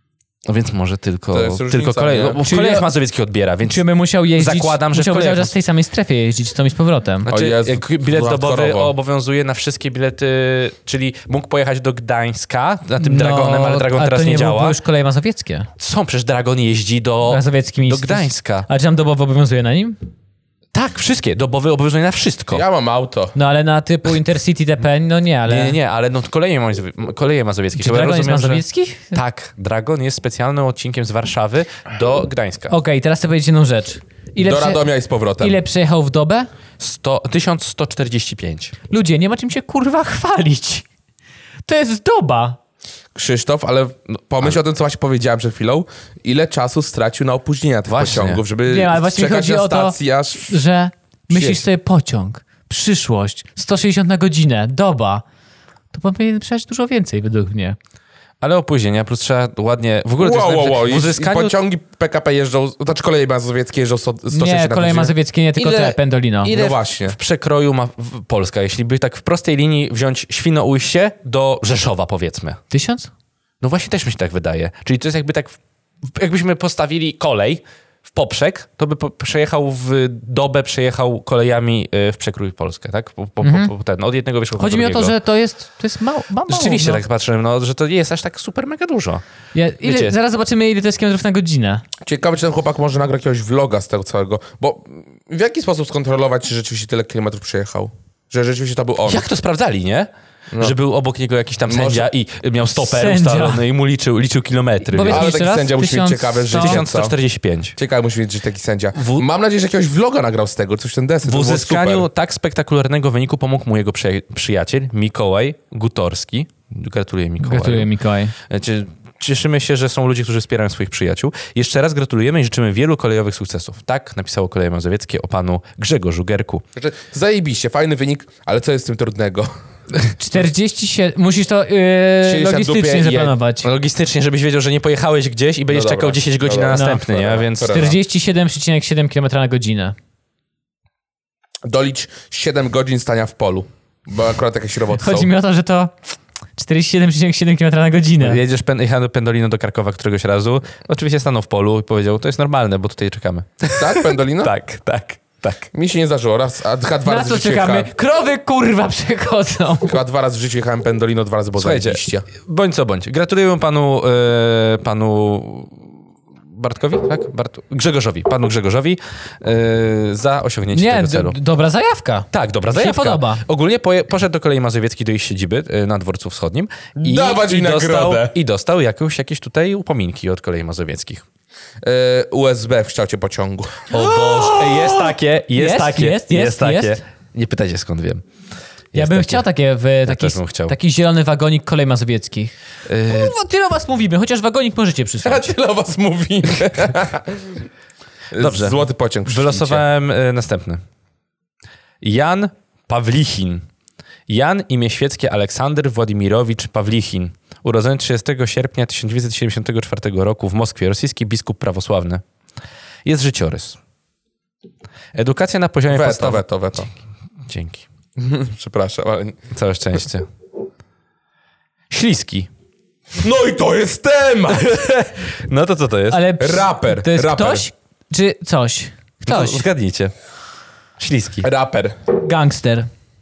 No więc może tylko, To jest tylko różnica, kolej. nie? No, bo w Czyli- kolejach Mazowiecki odbiera, więc Czy bym musiał jeździć... Zakładam, że w musiał kolejach cały czas w tej samej strefie jeździć, to mi z powrotem. znaczy, O Jezu, jak bilet dobowy hardkorowo. obowiązuje na wszystkie bilety, czyli mógł pojechać do Gdańska na tym No, Dragonem, ale Dragon a teraz to nie, nie działa. były już koleje mazowieckie. Są, przecież Dragon jeździ do, Mazowieckim do jest- Gdańska. A czy tam dobowo obowiązuje na nim? Tak, wszystkie. Dobowy obowiązuje na wszystko. Ja mam auto. No ale na typu Intercity DP, no nie, ale... Nie, nie, nie, ale no, koleje, mazowie- koleje mazowieckie. Czy bo ja Dragon jest rozumiem, że- mazowiecki? Tak, Dragon jest specjalnym odcinkiem z Warszawy do Gdańska. Okej, teraz chcę powiedzieć jedną rzecz. Ile, Do prze- Radomia i z powrotem. ile przejechał w dobę? 100, 1145. Ludzie, nie ma czym się kurwa chwalić. To jest doba. Krzysztof, ale no, pomyśl o tym, co właśnie powiedziałem przed chwilą. Ile czasu stracił na opóźnienia tych Właśnie. pociągów, żeby Wiem, ale właśnie mi czekać chodzi na o to- stacji aż... Że myślisz Siedź. sobie pociąg, przyszłość, 160 na godzinę, doba. To powinien przejść dużo więcej według mnie. ale opóźnienia, plus trzeba ładnie... W ogóle to jest Wow, wow, najlepsze- wow. w I uzyskaniu... Pociągi PKP jeżdżą, znaczy koleje mazowieckie jeżdżą sto- 160 Nie, na kolej godzinę. mazowieckie nie, tylko Ile- te, Pendolino. Ile No właśnie. w przekroju ma w- Polska, jeśli by tak w prostej linii wziąć Świnoujście do Rzeszowa, powiedzmy? Tysiąc? No właśnie też mi się tak wydaje. Czyli to jest jakby tak, w- jakbyśmy postawili kolej w poprzek, to by po, przejechał w dobę, przejechał kolejami y, w przekrój Polskę, tak? Po, po, po, po, ten, od jednego wierzchu Mhm. Chodzi do mi o drugiego. to, że to jest, to jest mało, ma- mało. Rzeczywiście, no. tak patrzyłem, no, że to nie jest aż tak super mega dużo. Ja, ile, wiecie. zaraz zobaczymy, ile to jest kilometrów na godzinę. Ciekawe, czy ten chłopak może nagra jakiegoś vloga z tego całego, bo w jaki sposób skontrolować, czy rzeczywiście tyle kilometrów przejechał? Że rzeczywiście to był on. Jak to sprawdzali, nie? Że był obok niego jakiś tam Może- sędzia i y, miał stoper Sędzia. ustalony i mu liczył, liczył kilometry. Powiedz więc- mi Ale jeszcze taki raz, sędzia musi mieć 1100. ciekawe życie. 1145. Ciekawe musi mieć taki sędzia. W- Mam nadzieję, że jakiegoś vloga nagrał z tego, coś ten deser. W to było uzyskaniu super. tak spektakularnego wyniku pomógł mu jego przyja- przyjaciel Mikołaj Gutorski. Gratuluję Mikołaju. E, Gratuluję, Mikołaj. Cie- Cieszymy się, że są ludzie, którzy wspierają swoich przyjaciół. Jeszcze raz gratulujemy i życzymy wielu kolejowych sukcesów. Tak napisało Koleje Mazowieckie o panu Grzegorzu Gerku. Znaczy, zajebiście, fajny wynik, ale co jest z tym trudnego? 47, musisz to yy, Siedzieć na dupie logistycznie i- zaplanować. Logistycznie, żebyś wiedział, że nie pojechałeś gdzieś i będziesz dobra, czekał 10 godzin dobra. na następny, No, nie? dobra, Więc dobra. 47,7 km na godzinę. Dolicz 7 godzin stania w polu, bo akurat jakieś roboty Chodzi są. mi o to, że to 47,7 km na godzinę. jedziesz pen, jechałem do Pendolino do Krakowa któregoś razu. Oczywiście stanął w polu i powiedział, to jest normalne, bo tutaj czekamy. Tak, Pendolino? Tak, tak, tak. Mi się nie zdarzyło, raz, a dwa, dwa Na razy co w życiu czekamy? jechałem- Krowy kurwa przechodzą. Chyba dwa razy w życiu jechałem Pendolino, dwa razy było Słuchajcie, zajebiście. bądź co bądź. Gratulujemy panu, e, panu Bartkowi, tak? Bart... Grzegorzowi, panu Grzegorzowi e, za osiągnięcie Nie, tego d- celu. dobra zajawka. Tak, dobra, Mi się zajawka. podoba. Ogólnie poje, poszedł do kolei mazowieckiej do ich siedziby e, na dworcu wschodnim i, Dawać i, mi dostał, nagrodę. i dostał jakąś, jakieś tutaj upominki od kolei mazowieckich. E, USB w kształcie pociągu. O Boże, jest takie, jest, Jest, takie, jest, jest, takie. jest. Nie pytajcie skąd wiem. Ja Jest bym takie. chciał takie w taki, też bym chciał. Y- taki zielony wagonik kolej mazowieckich. Kurwa, tyle o was mówimy, chociaż wagonik możecie Ja przysłać. tyle o was mówimy. Dobrze. Złoty pociąg. przyszlicie. Wylosowałem e, następny. Jan Pawlichin. Jan imię świeckie Aleksander Władimirowicz Pawlichin. Urodzony 30 sierpnia 1974 roku w Moskwie, rosyjski biskup prawosławny. Jest życiorys. Edukacja na poziomie Weto, podstawowym. weto, weto. Dzięki. Przepraszam, ale... Całe szczęście. Śliski. No i to jest temat! No to co to jest? Ale ps- Raper, To jest raper. ktoś czy coś? No, Ktoś. zgadnijcie. Śliski. Raper. Gangster.